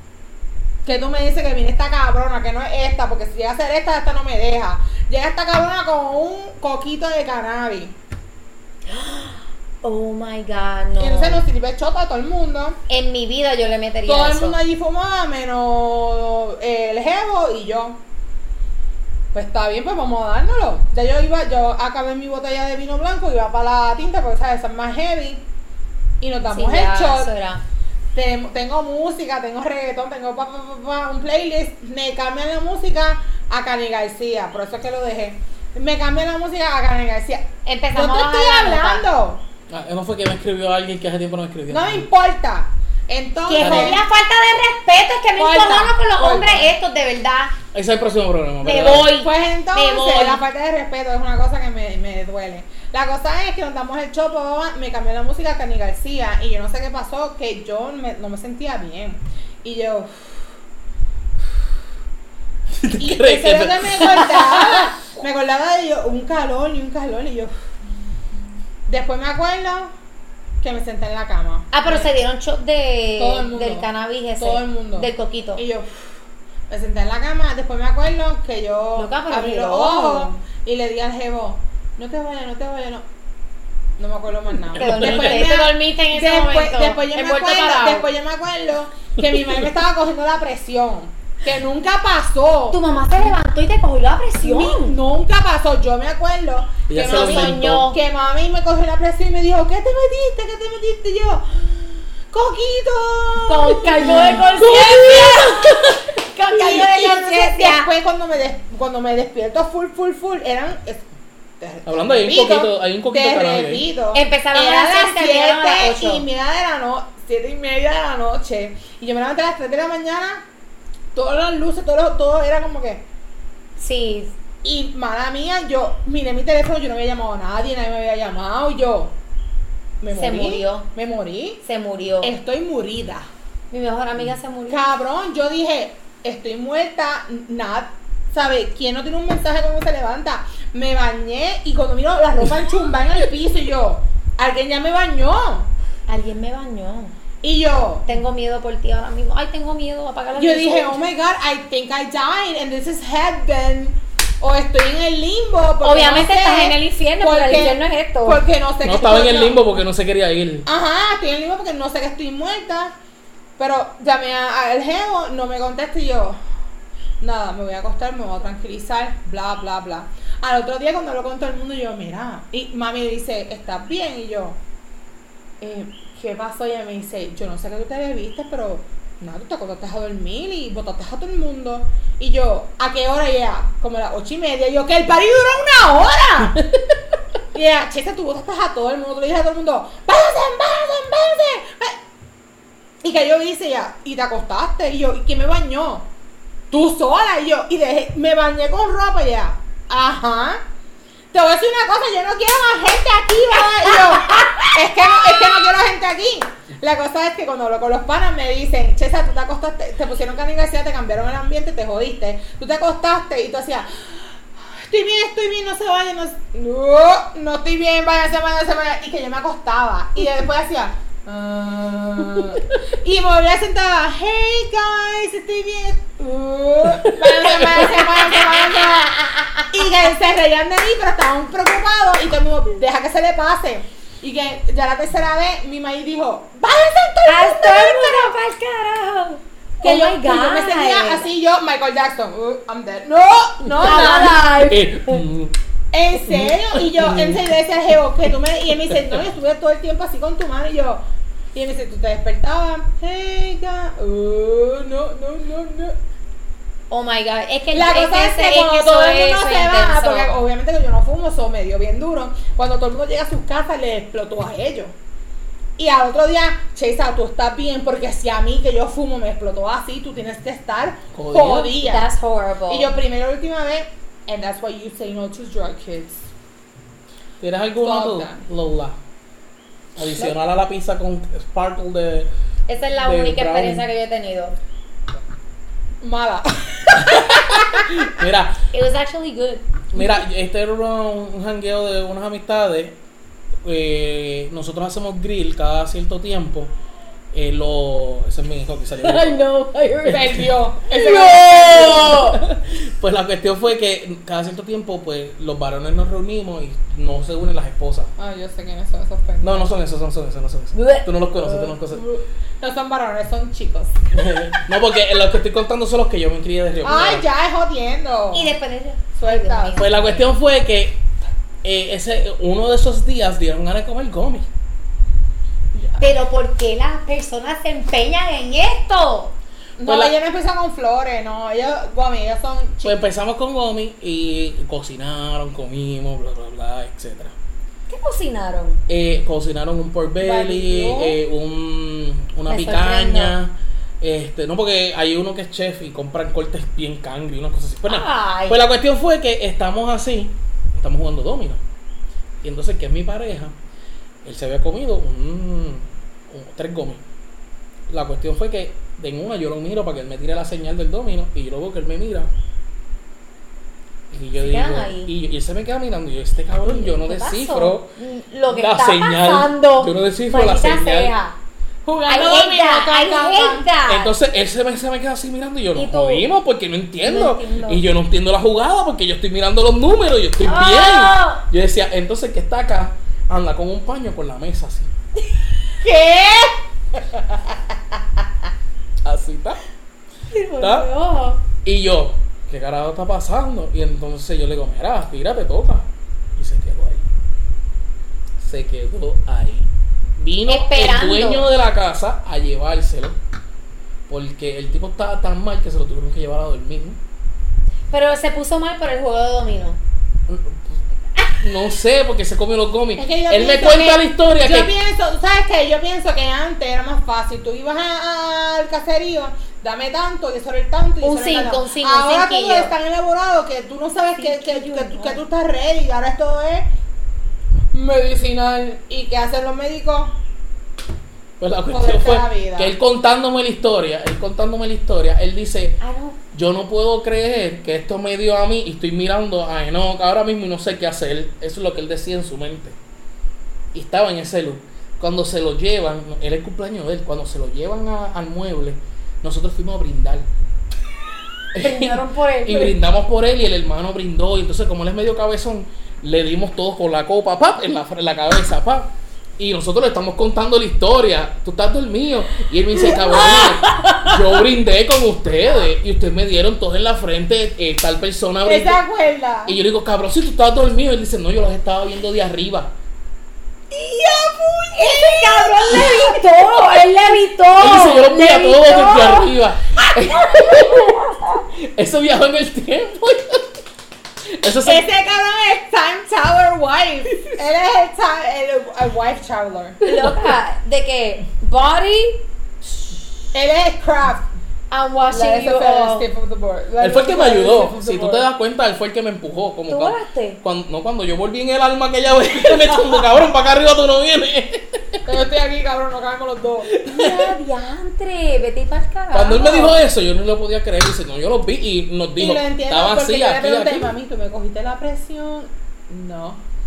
Que tú me dices que viene esta cabrona, que no es esta, porque si llega a ser esta, esta no me deja. Llega esta cabrona con un coquito de cannabis. Oh my god, no. Y entonces nos sirve chota a todo el mundo. En mi vida yo le metería Todo el eso. mundo allí fumaba, menos eh, el jevo y yo. Pues está bien, pues vamos a dárnoslo. Ya yo iba, yo acabé mi botella de vino blanco, iba para la tinta, porque sabes, es más heavy. Y nos Sí, damos el ya, shot. eso era. Tem- tengo música, tengo reggaetón, tengo pa, pa, pa, pa, un playlist, me cambian la música a Cani García, por eso es que lo dejé. Me cambian la música a Cani García. No Empezamos te a estoy bajar la nota. hablando, Ah, no fue que me escribió alguien que hace tiempo no me escribió. no me importa. Entonces, Que Está bien. es la falta de respeto, es que me Corta, incomodo con los corta. hombres estos, de verdad. Ese es el próximo programa. Me ¿verdad? voy. pues entonces Me voy. la falta de respeto es una cosa que me, me duele. La cosa es que nos damos el chopo, papá, me cambió la música a Cani García y yo no sé qué pasó, que yo me- no me sentía bien. Y yo, Y ¿Crees eso que era te- lo que me acordaba. Me acordaba de yo, un calor y un calor y yo. Después me acuerdo que me senté en la cama. Ah, pero se dieron shot de, Todo el mundo. del cannabis ese. Todo el mundo. Del coquito. Y yo me senté en la cama. Después me acuerdo que yo Loca, pero abrí los miró. ojos y le di al jevo, no te vayas, no te vayas, no. No me acuerdo más nada. Te dormiste, Después te me- dormiste en ese después, momento. Después yo, me Envuelto acuerdo, parado. después yo me acuerdo que mi madre me estaba cogiendo la presión. Que nunca pasó. Tu mamá se levantó y te cogió la Mi- presión. Nunca pasó. Yo me acuerdo Ella que se lo mami, inventó. que mami me cogió la presión y me dijo, ¿qué te metiste? ¿Qué te metiste? Y yo, ¡Coquito! Con calvo de conciencia. Con Y- calvo y de entonces conciencia. Después cuando me, des- cuando me despierto full, full, full, eran... es- te- Hablando, te hay un repito, poquito- hay un poquito te de cannabis ahí. repito, Empezaron a eran las las seis, terminaron a las siete ocho. y media de la noche, siete y media de la noche, y yo me levanté a las 3 de la mañana, todas las luces, todo, lo- todo era como que... Sí. Y mala mía, yo miré mi teléfono, yo no había llamado a nadie, nadie me había llamado, yo me morí. Se murió. Me morí. Se murió. Estoy murida. Mi mejor amiga se murió. Cabrón, yo dije, estoy muerta, nada. ¿Sabe? ¿Quién no tiene un mensaje cuando se levanta? Me bañé y cuando miro la ropa enchumbada en el piso y yo, alguien ya me bañó. Alguien me bañó. Y yo, Tengo miedo por ti ahora mismo. Ay, tengo miedo. Apaga la yo luz. dije, oh my god, I think I died and this is heaven. O estoy en el limbo. porque Obviamente no sé, estás en el infierno, pero el porque- infierno es esto. Porque no sé No qué estaba en estoy- el limbo porque no se quería ir. Ajá, estoy en limbo porque no sé que estoy muerta. Pero llamé a- al jevo, no me contesta y yo, nada, me voy a acostar, me voy a tranquilizar, bla, bla, bla. Al otro día cuando hablo con todo el mundo, yo, mira, y mami dice, ¿estás bien? Y yo, eh, ¿qué pasó? Y ella me dice, yo no sé que tú te bebiste, pero nada, tú te acostaste a dormir y botaste a todo el mundo. Y yo, ¿a qué hora? Y ella, como a las ocho y media. Y yo, que el party duró una hora. Y ella, chica, tú botaste a todo el mundo. Tú le dijiste a todo el mundo, ¡váyanse, váyanse, váyanse! va-". Y que yo hice ya, y te acostaste. Y yo, ¿y quién me bañó? Tú sola. Y yo, y dejé, me bañé con ropa y ya. Ajá. Te voy a decir una cosa, yo no quiero más gente aquí, ¿verdad? Y yo, es que, no, es que no quiero gente aquí. La cosa es que cuando hablo con los panas me dicen, Chesa, tú te acostaste, te pusieron Cani García, te cambiaron el ambiente, te jodiste. Tú te acostaste y tú hacías, estoy bien, estoy bien, no se vayan, no, se- no, no estoy bien, váyanse, váyanse, váyanse. Y que yo me acostaba. Y después hacía, Ah, y me volví a sentar. Hey guys, estoy bien. Uh, váyanse, váyanse, váyanse, váyanse. Y que se reían de mí, pero estaban preocupados. Y todo el mundo, deja que se le pase. Y que ya la tercera vez, mi maíz dijo, váyanse ¡Haz entonces. todo el mundo para el carajo! Que yo, oh my y yo me sentía God. Oh así yo, Michael Jackson. Uh, I'm dead. No, no, nada. Nada. Eh, mm, En serio, y yo en serio le decía al jevo que tú me. Y él me dice, no, yo estuve todo el tiempo así con tu mano. Y yo, y él me dice, tú te despertabas. Hey, ga- oh, no, no, no, no. Oh my god, es que La cosa es ese- que cuando eso todo el es- mundo eso se es va, intenso. porque obviamente que yo no fumo, eso me dio bien duro. Cuando todo el mundo llega a sus casas, le explotó a ellos. Y al otro día, Chesa, tú estás bien, porque si a mí que yo fumo me explotó así, tú tienes que estar Jodida. jodida. That's horrible. oh, Y yo, primero y última vez, and that's why you say no to drug kids. ¿Tienes alguno tú, Fuck that. Lola? Adicional a la pizza con sparkle de... Esa es la de única Brown. experiencia que yo he tenido. Mala. Mira, It was actually good. Mira, este era uno- un jangueo de unas amistades. Eh, nosotros hacemos grill cada cierto tiempo. Eh, lo, ese es mi hijo que salió. no, Este. Perdió. Ese Pues la cuestión fue que cada cierto tiempo, pues los varones nos reunimos y no se unen las esposas. Ah, yo sé quiénes son esos pendejos. No, no son esos, no son esos, no son esos. Tú no los conoces, tú no los conoces. No son varones, son chicos. No, porque los que estoy contando son los que yo me crié de Río Ay, Piedras. ya es jodiendo. Y después de eso. Suelta. Ay, Dios mío. Pues la cuestión fue que eh, ese, uno de esos días dieron ganas de comer gomi. Pero ¿por qué las personas se empeñan en esto? No, pues la- ellos no empiezan con flores, no. Ellos, Gomi, ellos son Pues chicos. empezamos con Gomi y cocinaron, comimos, bla, bla, bla, etc. ¿Qué cocinaron? Eh, cocinaron un pork belly, Barbecue. eh, un, una Me picaña. Este, no, porque hay uno que es chef y compran cortes bien cangri, unas cosas así. Pues, nada. Ay. Pues la cuestión fue que estamos así, estamos jugando domino. Y entonces, que es mi pareja, él se había comido un, un- tres gomis. La cuestión fue que de en una yo lo miro para que él me tire la señal del domino y yo lo veo que él me mira. Y yo Se digo, quedan ahí. y, yo- y él se me queda mirando y yo, este cabrón, yo no ¿Qué pasó? Mm, descifro lo que la está señal. pasando. Yo no descifro la Maldita señal. sea. I jugando hate dominó, that, can, I can, hate can. that. Entonces él se me, se me queda así mirando y yo Ah. ¿Y no tú? jodimos porque no entiendo. No entiendo. Y yo no entiendo la jugada porque yo estoy mirando los números, yo estoy Ah. bien. Yo decía, entonces el que está acá anda con un paño por la mesa así. ¿Qué? Así está. ¿Está? Dios. Y yo, ¿qué carajo está pasando? Y entonces yo le digo, mira, tírate, toca. Y se quedó ahí. Se quedó ahí. Vino Esperando. el dueño de la casa a llevárselo. Porque el tipo estaba tan mal que se lo tuvieron que llevar a dormir. Pero se puso mal por el juego de dominó. No sé, porque se comió los gomis. Es que yo Él me pienso cuenta que- la historia Yo que pienso, ¿sabes qué? Yo pienso que antes era más fácil. Tú ibas a- al caserío, dame tanto, y eso era el tanto. Y Un eso era el cinco, tanto. un cinco, un Ahora todo cinquillo. es tan elaborado que tú no sabes que, que, Cinquillo, que tú, no. que tú estás ready. Ahora esto es medicinal. ¿Y qué hacen los médicos? pues la Joderte cuestión fue la vida. que él contándome la historia, él contándome la historia, él dice, Ah, no. yo no puedo creer que esto me dio a mí y estoy mirando a Enoch ahora mismo y no sé qué hacer. Eso es lo que él decía en su mente. Y estaba en ese loop. Cuando se lo llevan, era el cumpleaños de él, cuando se lo llevan a- al mueble, nosotros fuimos a brindar. Brindaron por él. y brindamos por él y el hermano brindó. Y entonces, como él es medio cabezón, le dimos todos con la copa, pap, en la, fre- en la cabeza, pap. Y nosotros le estamos contando la historia. Tú estás dormido. Y él me dice, cabrón, yo brindé con ustedes. Y ustedes me dieron todos en la frente. eh, tal persona ¿Te brindó. acuerdas? Y yo le digo, cabrón, si tú estabas dormido. Y él dice, no, yo los estaba viendo de arriba. Ese cabrón le evitó, él le evitó. Él dice, yo los vi a le todos evitó. desde arriba. Eso viajó en el tiempo. Eso se- Ese cabrón es Time Tower Wife. Él es el, time, el, el Wife Traveler. Loca, de que body Él es el Craft. and La washing de you esa all. step of the board. La Él fue el que me de- ayudó. step of the Si tú board. te das cuenta, él fue el que me empujó. Como ¿Tú cuando- volaste? Cuando, no, cuando yo volví en el alma aquella vez, me como cabrón, para acá arriba tú no vienes. Que yo estoy aquí, cabrón, no cabemos los dos. Mira, diantre, vete para el carajo. Cuando él me dijo eso, yo no lo podía creer. Dice, no, yo los vi y nos Y dijo, lo entiendo estaba porque así, yo le aquí, pregunté, aquí. mami, ¿tú me cogiste la presión? No.